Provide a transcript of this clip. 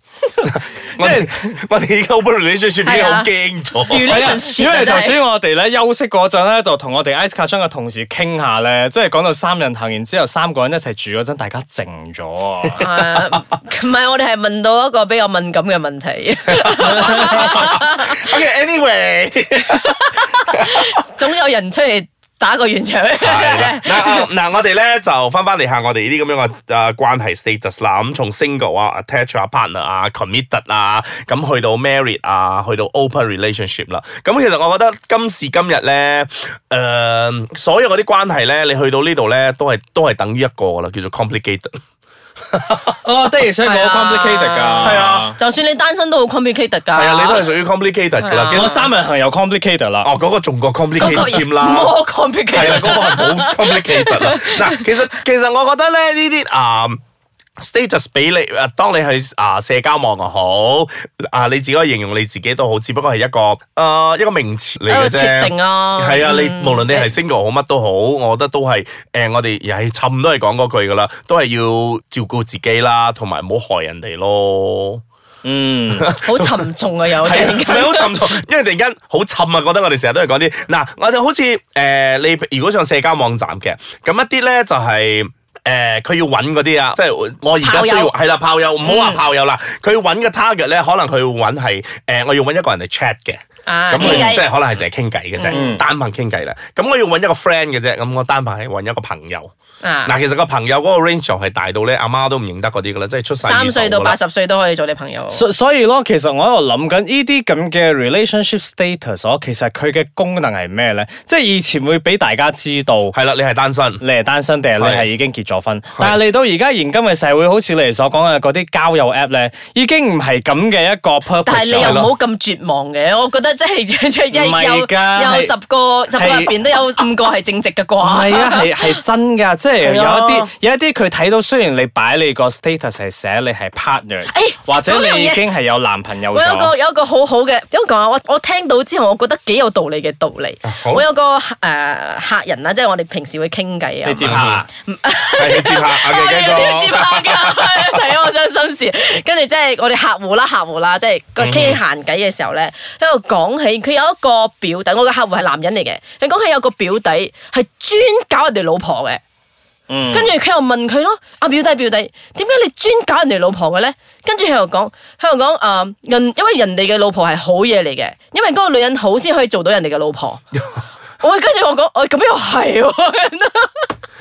紅，我哋我哋而家 open relationship 已經好驚係咗啊。係啊 relationship 因啊為真頭係先我哋咧休息嗰陣咧，就同我哋 Ice 卡張嘅同事傾下咧，即係講到三人行，然之後三個人一齊住嗰陣，大家靜咗啊。誒唔係我哋係問到一個比較敏感嘅問題， OK，anyway，總有人出嚟打個完場。係啦嗱啊嗱，我哋咧就翻翻嚟下我哋呢啲咁樣嘅誒啊關係 status 啦。咁從 single 啊、attach 啊、partner 啊、committed 啊，咁去到 married 啊，去到 open relationship 啦。咁其實我覺得今時今日咧，誒所有嗰啲關係咧，你去到呢度咧，都係都係等於一個噶啦，叫做 complicated。 哦，的而且確係好啊 complicated 㗎。係啊。就算你單身都好 complicated 㗎。係係啊，你都係屬於 complicated 噶啦係。啊我三人行又 complicated 啦。哦，嗰、個仲過嗰 complicated 添個啦。 more 係啊啦， complicated。嗰個係冇 complicated 啦。嗱，其實其實我覺得咧呢啲啊。status 俾你啊，當你係啊社交網又好啊，你自己可以形容你自己都好，只不過係一個啊、一個名詞嚟嘅一個啫。設定啊係啊，你嗯無論你係 single 好乜都好，我覺得都係誒、我哋係冚都係講嗰句噶啦，都係要照顧自己啦，同埋唔好害人哋咯。嗯，好沉重啊！有突係啊然唔間係好沉重，因為突然間好沉啊！覺得我哋成日都係講啲嗱，我哋好似誒、呃你如果上社交網站嘅，咁一啲咧就係、誒佢、要揾嗰啲啊，即係我而家炮需要友嗯係啦，呃炮友唔好話炮友啦，佢揾嘅 target 咧，可能佢揾係誒，我要揾一個人嚟 chat 嘅， 啊咁佢傾偈嗯即係可能係淨係傾偈嘅啫，單憑傾偈啦。咁我要揾一個 friend 嘅啫，咁我單憑係揾一個朋友。啊嗱，其實個朋友嗰個 range 就係大到咧，阿媽都唔認得嗰啲噶啦，即係出世三歲到八十。十歲都可以做你朋友。所所以咯，其實我喺度諗緊呢啲咁嘅 relationship status 啊咯，其實佢嘅功能係咩咧？即係以前會俾大家知道。係啦，你係單身。嗯你係單身定係你係係已經結咗婚？但係嚟到而家現今嘅社會，好似你哋所講嘅嗰啲交友 app 咧，已經唔係咁嘅一個 purpose 但係你又咗唔啦好咁絕望嘅，我覺得即係即係唔係有㗎有係十個十個入邊都有五個係正直嘅啩。唔係 啊，係係真㗎，即係有一係啲啊有一啲佢睇到，雖然你擺你個 status 係寫你係 partner，誒或者哎講樣你已嘢經係有男朋友我有咗個，有一個好好嘅點講啊！我我聽到之後，我覺得幾有道理嘅道理啊。好我有個誒、呃客人啦，即係我哋平時會傾偈啊。你接下 啊。係接下我，OK，哋繼哦有啲接續。下㗎， 睇我傷心事。跟住即係我哋客户啦，客户啦，即係嗯佢傾閒偈嘅時候咧，喺度講起佢有一個表弟，我嘅客户係男人嚟嘅，佢講起有個表弟係專搞人哋老婆嘅。嗯跟住佢又問佢咯，阿表弟表弟，點解你專搞人哋老婆嘅咧？跟住佢又講，佢又講，誒、人因為人哋嘅老婆係好嘢嚟嘅，因為嗰個女人好先可以做到人哋嘅老 婆。我跟住我講，我咁又係喎，